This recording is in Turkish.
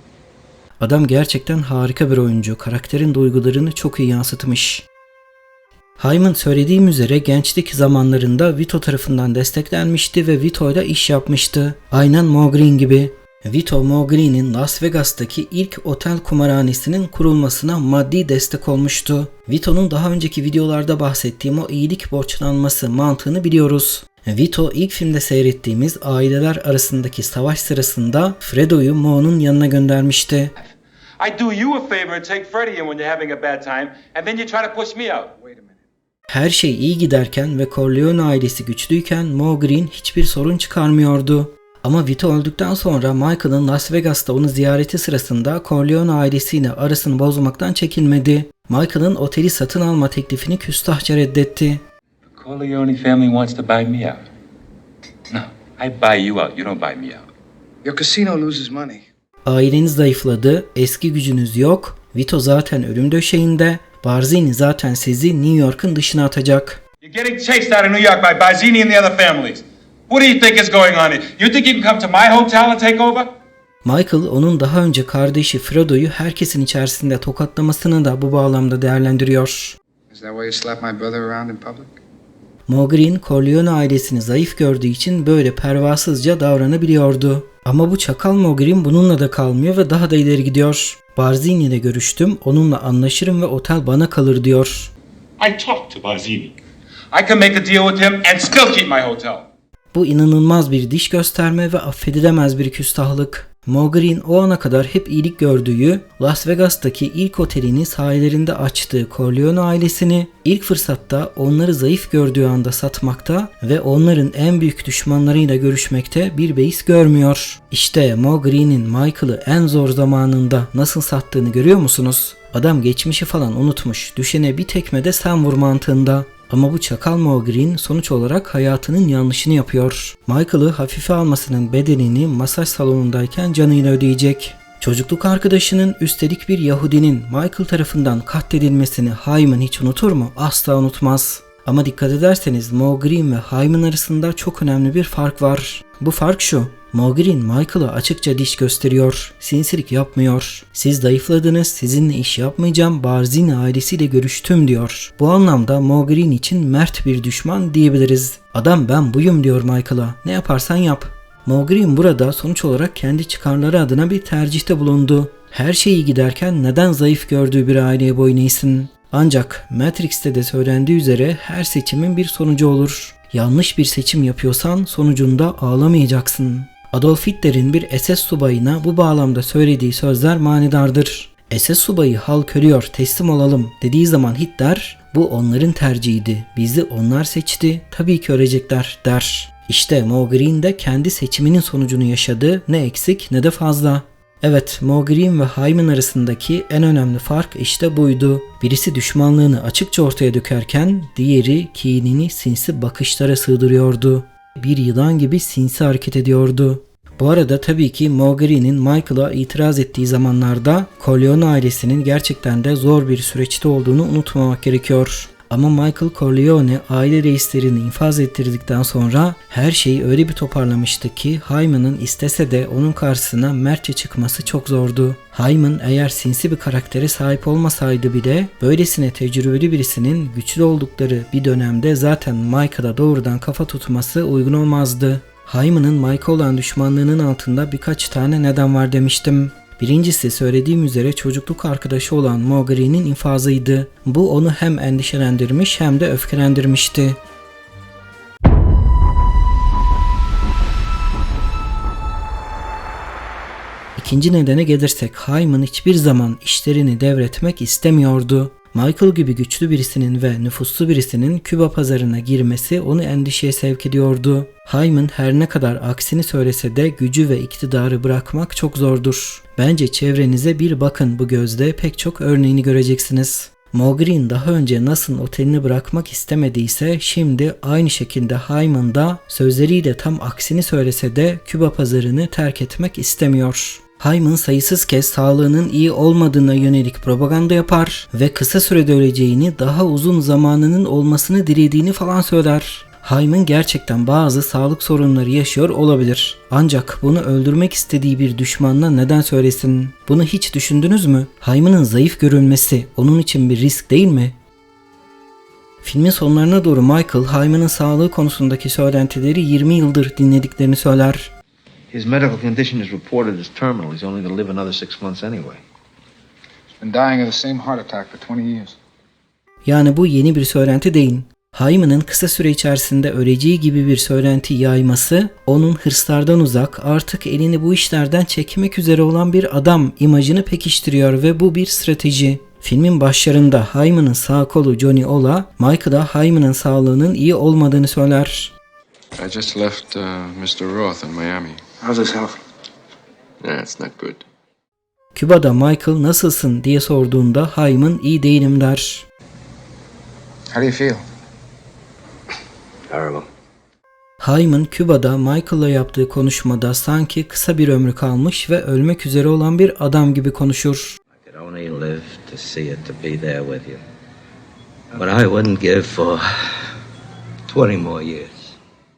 Adam gerçekten harika bir oyuncu. Karakterin duygularını çok iyi yansıtmış. Hyman söylediğim üzere gençlik zamanlarında Vito tarafından desteklenmişti ve Vito ile iş yapmıştı. Aynen Mo gibi. Vito Mogherini'nin Las Vegas'taki ilk otel kumarhanesinin kurulmasına maddi destek olmuştu. Vito'nun daha önceki videolarda bahsettiğim o iyilik borçlanması mantığını biliyoruz. Vito ilk filmde seyrettiğimiz aileler arasındaki savaş sırasında Fredo'yu Mo'nun yanına göndermişti. I do you a favor and take Freddie in when you're having a bad time, and then you try to push me out. Her şey iyi giderken ve Corleone ailesi güçlüyken Mo Green hiçbir sorun çıkarmıyordu. Ama Vito öldükten sonra Michael'ın Las Vegas'ta onu ziyareti sırasında Corleone ailesiyle arasını bozmaktan çekinmedi. Michael'ın oteli satın alma teklifini küstahça reddetti. The Corleone family wants to buy me out. No, I buy you out. You don't buy me out. Your casino loses money. Aileniz zayıfladı, eski gücünüz yok, Vito zaten ölüm döşeğinde, Barzini zaten sizi New York'un dışına atacak. You're getting chased out of New York by Barzini and the other families. What do you think is going on here? You think you can come to my hotel and take over? Michael onun daha önce kardeşi Fredo'yu herkesin içerisinde tokatlamasını da bu bağlamda değerlendiriyor. Is that why you slap my brother around in public? Mogrin, Corleone ailesini zayıf gördüğü için böyle pervasızca davranabiliyordu. Ama bu çakal Mogrin bununla da kalmıyor ve daha da ileri gidiyor. Barzini ile görüştüm, onunla anlaşırım ve otel bana kalır diyor. I talked to Barzini. I can make a deal with him and still keep my hotel. Bu inanılmaz bir diş gösterme ve affedilemez bir küstahlık. Mogrin o ana kadar hep iyilik gördüğü Las Vegas'taki ilk otelini sahilerinde açtığı Corleone ailesini ilk fırsatta onları zayıf gördüğü anda satmakta ve onların en büyük düşmanlarıyla görüşmekte bir beis görmüyor. İşte Mogrin'in Michael'ı en zor zamanında nasıl sattığını görüyor musunuz? Adam geçmişi falan unutmuş. Düşene bir tekmede sen vur mantığında. Ama bu çakal Mogrin sonuç olarak hayatının yanlışını yapıyor. Michael'ı hafife almasının bedelini masaj salonundayken canıyla ödeyecek. Çocukluk arkadaşının üstelik bir Yahudinin Michael tarafından katledilmesini Hyman hiç unutur mu? Asla unutmaz. Ama dikkat ederseniz Mogrin ve Hyman arasında çok önemli bir fark var. Bu fark şu. Mogrin Michael'a açıkça diş gösteriyor. Sinsilik yapmıyor. Siz zayıfladınız, sizinle iş yapmayacağım, Barzini ailesiyle görüştüm diyor. Bu anlamda Mogrin için mert bir düşman diyebiliriz. Adam ben buyum diyor Michael'a. Ne yaparsan yap. Mogrin burada sonuç olarak kendi çıkarları adına bir tercihte bulundu. Her şeyi giderken neden zayıf gördüğü bir aileye boyun eğsin? Ancak Matrix'te de söylendiği üzere her seçimin bir sonucu olur. Yanlış bir seçim yapıyorsan sonucunda ağlamayacaksın. Adolf Hitler'in bir SS subayına bu bağlamda söylediği sözler manidardır. SS subayı halk ölüyor teslim olalım dediği zaman Hitler bu onların tercihiydi. Bizi onlar seçti. Tabii ki ölecekler der. İşte Mogrin de kendi seçiminin sonucunu yaşadı. Ne eksik ne de fazla. Evet, Mogrin ve Hyman arasındaki en önemli fark işte buydu. Birisi düşmanlığını açıkça ortaya dökerken diğeri kinini sinsi bakışlara sığdırıyordu. Bir yılan gibi sinsi hareket ediyordu. Bu arada tabii ki Mogherini'nin Michael'a itiraz ettiği zamanlarda Corleone ailesinin gerçekten de zor bir süreçte olduğunu unutmamak gerekiyor. Ama Michael Corleone aile reislerini infaz ettirdikten sonra her şeyi öyle bir toparlamıştı ki Hyman'ın istese de onun karşısına mertçe çıkması çok zordu. Hyman eğer sinsi bir karaktere sahip olmasaydı bile böylesine tecrübeli birisinin güçlü oldukları bir dönemde zaten Michael'a doğrudan kafa tutması uygun olmazdı. Hyman'ın Mike'a olan düşmanlığının altında birkaç tane neden var demiştim. Birincisi söylediğim üzere çocukluk arkadaşı olan Mogherini infazıydı. Bu onu hem endişelendirmiş hem de öfkelendirmişti. İkinci nedene gelirsek Hyman hiçbir zaman işlerini devretmek istemiyordu. Michael gibi güçlü birisinin ve nüfuslu birisinin Küba pazarına girmesi onu endişeye sevk ediyordu. Hyman her ne kadar aksini söylese de gücü ve iktidarı bırakmak çok zordur. Bence çevrenize bir bakın bu gözde pek çok örneğini göreceksiniz. Mogrin daha önce nasıl otelini bırakmak istemediyse şimdi aynı şekilde Hyman da sözleriyle tam aksini söylese de Küba pazarını terk etmek istemiyor. Hyman sayısız kez sağlığının iyi olmadığına yönelik propaganda yapar ve kısa sürede öleceğini, daha uzun zamanının olmasını dilediğini falan söyler. Hyman gerçekten bazı sağlık sorunları yaşıyor olabilir. Ancak bunu öldürmek istediği bir düşmanla neden söylesin? Bunu hiç düşündünüz mü? Hyman'ın zayıf görülmesi onun için bir risk değil mi? Filmin sonlarına doğru Michael, Hyman'ın sağlığı konusundaki söylentileri 20 yıldır dinlediklerini söyler. His medical condition is reported as terminal. He's only going to live another six months anyway. He's been dying of the same heart attack for 20 years. Yani bu yeni bir söylenti değil. Hyman'ın kısa süre içerisinde öleceği gibi bir söylenti yayması, onun hırslardan uzak, artık elini bu işlerden çekmek üzere olan bir adam imajını pekiştiriyor ve bu bir strateji. Filmin başlarında Hyman'ın sağ kolu Johnny Ola, Michael'a Hyman'ın sağlığının iyi olmadığını söyler. I just left uh, Mr. Roth in Miami. How's his health? Yeah, it's not good. Küba'da Michael nasılsın diye sorduğunda Hyman iyi değilim der. How do you feel? Terrible. Hyman Küba'da Michael'la yaptığı konuşmada sanki kısa bir ömrü kalmış ve ölmek üzere olan bir adam gibi konuşur. I could only live to see it, to be there with you. But I wouldn't give for 20 more years.